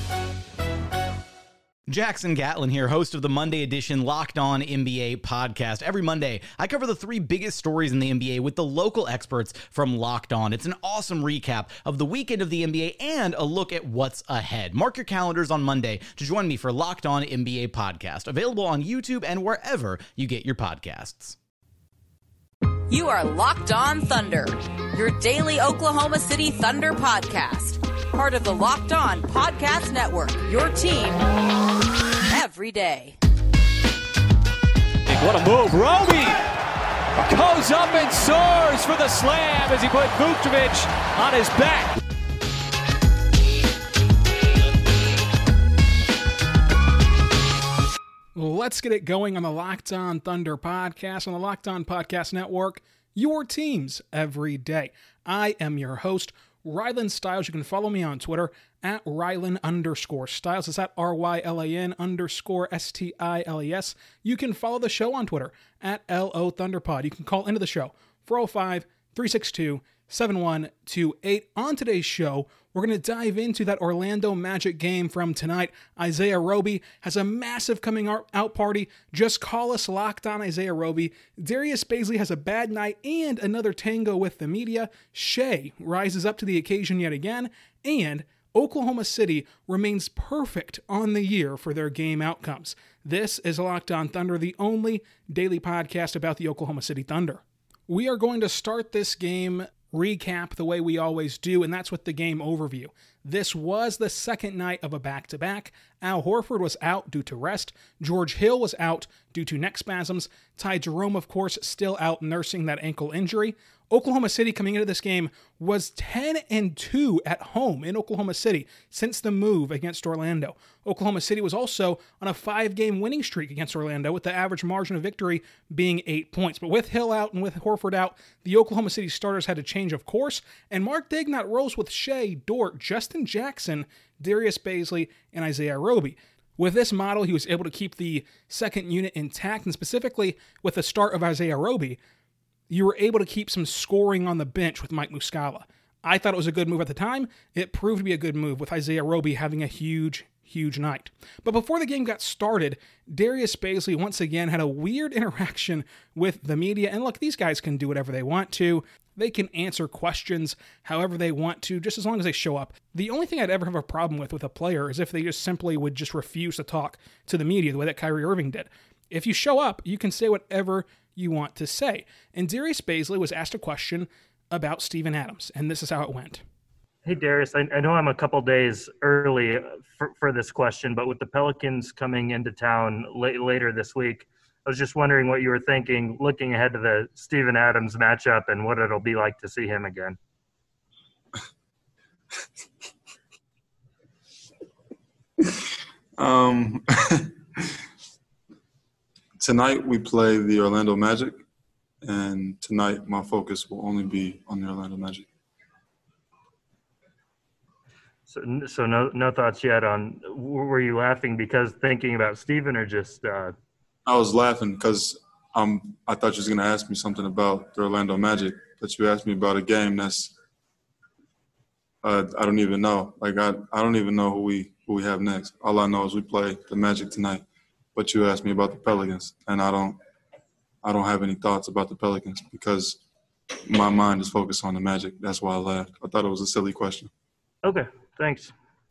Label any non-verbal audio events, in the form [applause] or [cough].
Jackson Gatlin here, host of the Monday edition Locked On NBA podcast. Every Monday, I cover the three biggest stories in the NBA with the local experts from Locked On. It's an awesome recap of the weekend of the NBA and a look at what's ahead. Mark your calendars on Monday to join me for Locked On NBA podcast, available on YouTube and wherever you get your podcasts. You are Locked On Thunder, your daily Oklahoma City Thunder podcast part of the Locked On Podcast Network. Your team every day. What a move. Roby goes up and soars for the slam as he put Vucevic on his back. Let's get it going on the Locked On Thunder podcast on the Locked On Podcast Network. Your teams every day. I am your host, Rylan Stiles. You can follow me on Twitter at Rylan underscore Stiles. It's at R Y L A N underscore S T I L E S. You can follow the show on Twitter at L O Thunderpod. You can call into the show 405 362 7128. On today's show, we're going to dive into that Orlando Magic game from tonight. Isaiah Roby has a massive coming out party. Just call us locked on Isaiah Roby. Darius Bazley has a bad night and another tango with the media. Shai rises up to the occasion yet again. And Oklahoma City remains perfect on the year for their game outcomes. This is Locked On Thunder, the only daily podcast about the Oklahoma City Thunder. We are going to start this game recap the way we always do, and that's with the game overview. This was the second night of a back to back. Al Horford was out due to rest. George Hill was out due to neck spasms. Ty Jerome, of course, still out nursing that ankle injury. Oklahoma City coming into this game was 10 and 2 at home in Oklahoma City since the move against Orlando. Oklahoma City was also on a 5-game winning streak against Orlando with the average margin of victory being 8 points. But with Hill out and with Horford out, the Oklahoma City starters had to change of course and Mark Daigneault rolls with Shai, Dort, Justin Jackson, Darius Bazley, and Isaiah Roby. With this model, he was able to keep the second unit intact, and specifically with the start of Isaiah Roby, you were able to keep some scoring on the bench with Mike Muscala. I thought it was a good move at the time. It proved to be a good move with Isaiah Roby having a huge, huge night. But before the game got started, Darius Bazley once again had a weird [laughs] interaction with the media. And look, these guys can do whatever they want to. They can answer questions however they want to, just as long as they show up. The only thing I'd ever have a problem with with a player is if they just simply would just refuse to talk to the media the way that Kyrie Irving did. If you show up, you can say whatever you want to say. And Darius Bazley was asked a question about Steven Adams, and this is how it went. Hey, Darius, I, I know I'm a couple days early for, for, this question, but with the Pelicans coming into town late, later this week, I was just wondering what you were thinking looking ahead to the Steven Adams matchup and what it'll be like to see him again. um, [laughs] [laughs] [laughs] tonight we play the Orlando Magic, and tonight my focus will only be on the Orlando Magic. So, so no, no thoughts yet on. Were you laughing because thinking about Steven, or just? Uh... I was laughing because um, I thought you was gonna ask me something about the Orlando Magic. But you asked me about a game that's. Uh, I don't even know. Like I, I don't even know who we who we have next. All I know is we play the Magic tonight but you asked me about the Pelicans, and I don't, I don't have any thoughts about the Pelicans because my mind is focused on the Magic. That's why I laughed. I thought it was a silly question. Okay, thanks.